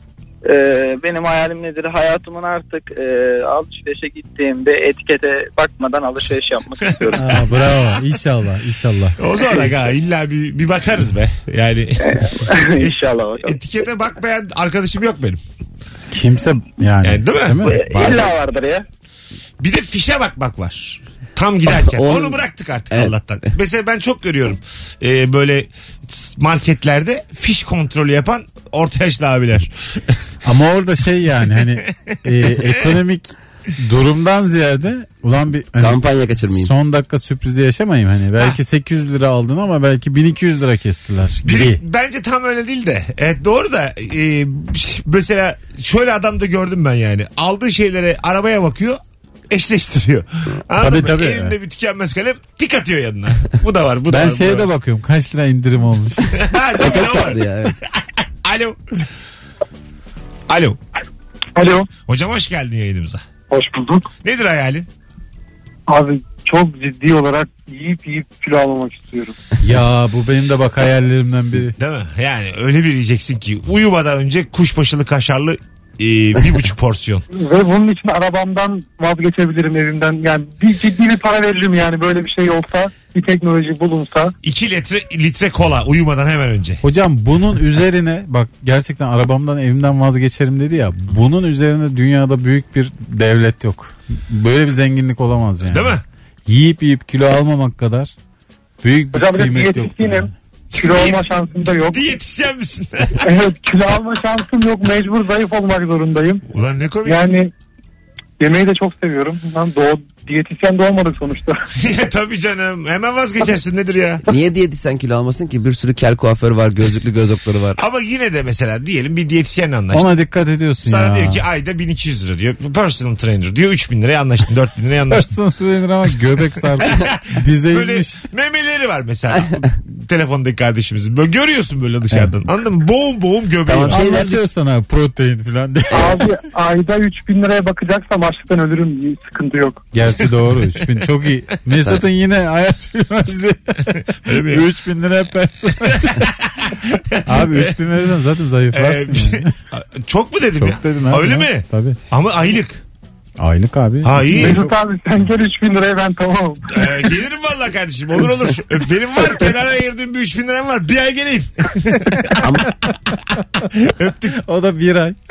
Ee, benim hayalim nedir? Hayatımın artık e, alışverişe gittiğimde etikete bakmadan alışveriş yapmak istiyorum. Aa, bravo. İnşallah. İnşallah. O zor aga. İlla bir, bir bakarız be. Yani İnşallah bakalım. etikete bakmayan arkadaşım yok benim. Kimse yani. Yani değil mi? Ee, İlla vardır ya. Bir de fişe bakmak var. Tam giderken. Oğlum- Onu bıraktık artık Evet. Allah'tan. Mesela ben çok görüyorum. Ee, böyle marketlerde fiş kontrolü yapan orta yaşlı abiler. Ama orada şey yani hani e, ekonomik durumdan ziyade ulan bir hani kampanya kaçırmayayım. son dakika sürprizi yaşamayayım hani. Belki 800 lira aldın ama belki 1200 lira kestiler Biri- gibi. bence tam öyle değil de. Evet doğru da e, mesela şöyle adam da gördüm ben yani. Aldığı şeylere arabaya bakıyor eşleştiriyor. Anladın Tabii, mı? tabii. Elinde bir tükenmez kalem tik atıyor yanına. Bu da var bu da Ben var. bu şeye da var. de bakıyorum kaç lira indirim olmuş. Ha, değil mi? Çok O var. tatlı ya. evet. Alo. Alo. Alo. Hocam hoş geldin yayınımıza. Hoş bulduk. Nedir hayalin? Abi çok ciddi olarak yiyip yiyip kilo almak istiyorum. ya bu benim de bak hayallerimden biri. Değil mi? Yani öyle bir yiyeceksin ki uyumadan önce kuşbaşılı kaşarlı e, bir buçuk porsiyon. Ve bunun için arabamdan vazgeçebilirim evimden. Yani bir ciddi bir para veririm yani böyle bir şey olsa. Bir teknoloji bulunsa. 2 litre, litre kola uyumadan hemen önce. Hocam bunun üzerine bak gerçekten arabamdan evimden vazgeçerim dedi ya. Bunun üzerine dünyada büyük bir devlet yok. Böyle bir zenginlik olamaz yani. Değil mi? Yiyip yiyip kilo almamak kadar büyük bir Hocam bir de kıymet yok. diyetisyenim. Kilo alma şansım da yok. Diyetisyen misin? Evet kilo alma şansım yok. Mecbur zayıf olmak zorundayım. Ulan ne komik. Yani Yemeği de çok seviyorum. Ben doğ, diyetisyen de olmadık sonuçta. Tabii canım. Hemen vazgeçersin nedir ya? Niye diyetisyen kilo almasın ki? Bir sürü kel kuaförü var, gözlüklü göz doktoru var. Ama yine de mesela diyelim bir diyetisyenle anlaştın. Ona dikkat ediyorsun Sana ya. diyor ki ayda 1200 lira diyor. Personal trainer diyor 3000 liraya anlaştın 4000 liraya anlaştın. Personal trainer ama göbek sarkıyor. Dize Böyle inmiş. memeleri var mesela telefondaki kardeşimizin. Böyle görüyorsun böyle dışarıdan. Anladın mı? Boğum boğum göbeği Tamam, var. şey- Anlatıyor sana protein falan diye. Abi ayda 3000 liraya bakacaksam açlıktan ölürüm. İyi, Sıkıntı yok. Gerçi doğru 3000 çok iyi. Mesut'un yine hayat bilmezdi. Öyle mi? 3000 lira personel. Abi 3000 verirsen zaten zayıflarsın. Ee, bir şey- yani. Çok mu dedim ya? Çok dedin abi. Öyle ya. mi? Tabii. Ama aylık. Aylık abi. Ha iyi. Mesut abi sen gel 3000 liraya ben tamam. Ee, gelirim valla kardeşim. Olur olur. e, Benim var kenara ayırdığım bir 3000 liram var. Bir ay geleyim. O da bir ay.